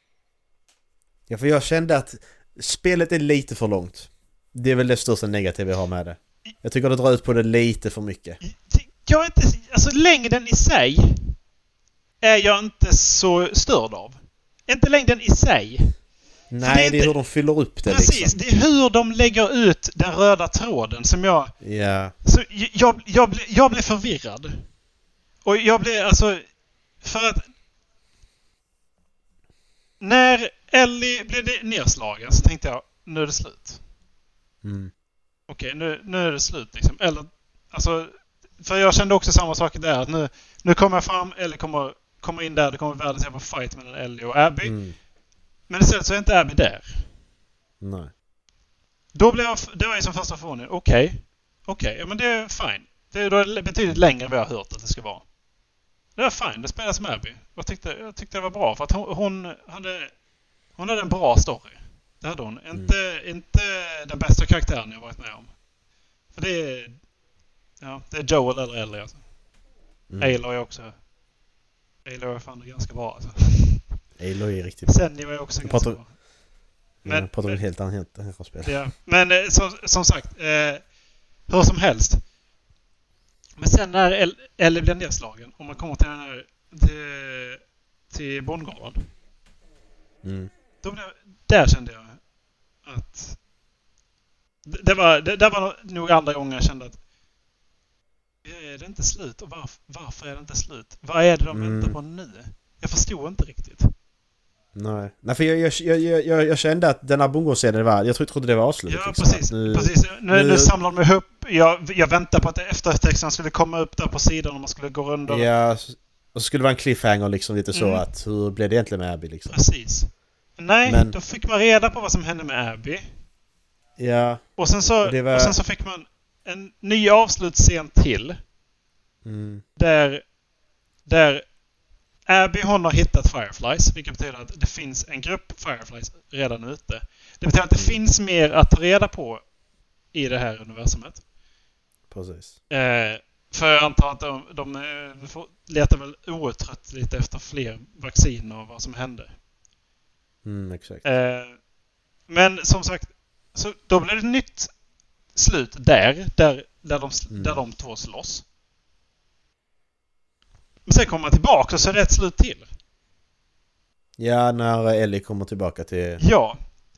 Ja, för jag kände att spelet är lite för långt. Det är väl det största negativa jag har med det. Jag tycker det drar ut på det lite för mycket. Jag är inte... Alltså längden i sig är jag inte så störd av. Inte längden i sig. Nej, det är inte- hur de fyller upp det Precis, liksom. det är hur de lägger ut den röda tråden som jag... Ja. Så jag, jag, jag, blir, jag blir förvirrad. Och jag blir alltså... För att... När Ellie blev det- nedslagen så tänkte jag, nu är det slut. Mm. Okej, nu, nu är det slut liksom. Eller, alltså... För jag kände också samma sak där. Att nu, nu kommer jag fram, Ellie kommer, kommer in där, det kommer världens jävla fight mellan Ellie och Abby. Mm. Men istället så är inte Abby där. Nej. Då blev jag, det var ju som första förvåningen. Okej. Okej, ja men det är fine. Det är då betydligt längre än vad jag har hört att det ska vara. Det var fine, det spelas med Abby. Jag tyckte, jag tyckte det var bra för att hon, hon hade hon hade en bra story. Det hade hon. Mm. Inte, inte den bästa karaktären jag varit med om. För det är... Ja, det är Joel eller Ellie alltså. Mm. Aloy också... Aloy är fan ganska bra alltså. Aloy är riktigt bra. Senja är också Jag ganska pratar- bra. Men, jag pratar om helt annat helt annat spel. Ja, men eh, som, som sagt, eh, hur som helst. Men sen när El- Ellie blir nedslagen och man kommer till den här till, till bondgården. Mm. Då blev, där kände jag det, det var, det, där var nog andra gången jag kände att är det inte slut? Och varf, varför är det inte slut? Vad är det de Mm. väntar på nu? Jag förstod inte riktigt. Nej. Nej, för jag, jag, jag, jag, jag, kände att den här bondgårdsscenen var... Jag trodde det var avslutat. Ja, liksom. precis. Nu, precis. Nu, nu, nu- samlar de ihop. Jag, jag väntar på att eftertexterna skulle komma upp där på sidan och man skulle gå runt. och- Ja, och så skulle det vara en cliffhanger liksom lite så Mm. att hur blev det egentligen med Abby liksom? Precis. Nej, Men- då fick man reda på vad som hände med Abby. Ja. Och sen så, Det var- och sen så fick man en ny avslutsscen till. Mm. Där, där Abby hon har hittat Fireflies, vilket betyder att det finns en grupp Fireflies redan ute. Det betyder att det finns mer att ta reda på i det här universumet. Precis. Eh, för jag antar att de, de eh, letar väl outtröttligt efter fler vacciner och vad som hände. Mm, exakt. Eh, men som sagt, så då blir det nytt slut där, där, där, de, Mm. där de två slåss. Men sen kommer man tillbaka och så är det ett slut till. Ja, när Ellie kommer tillbaka till... Ja.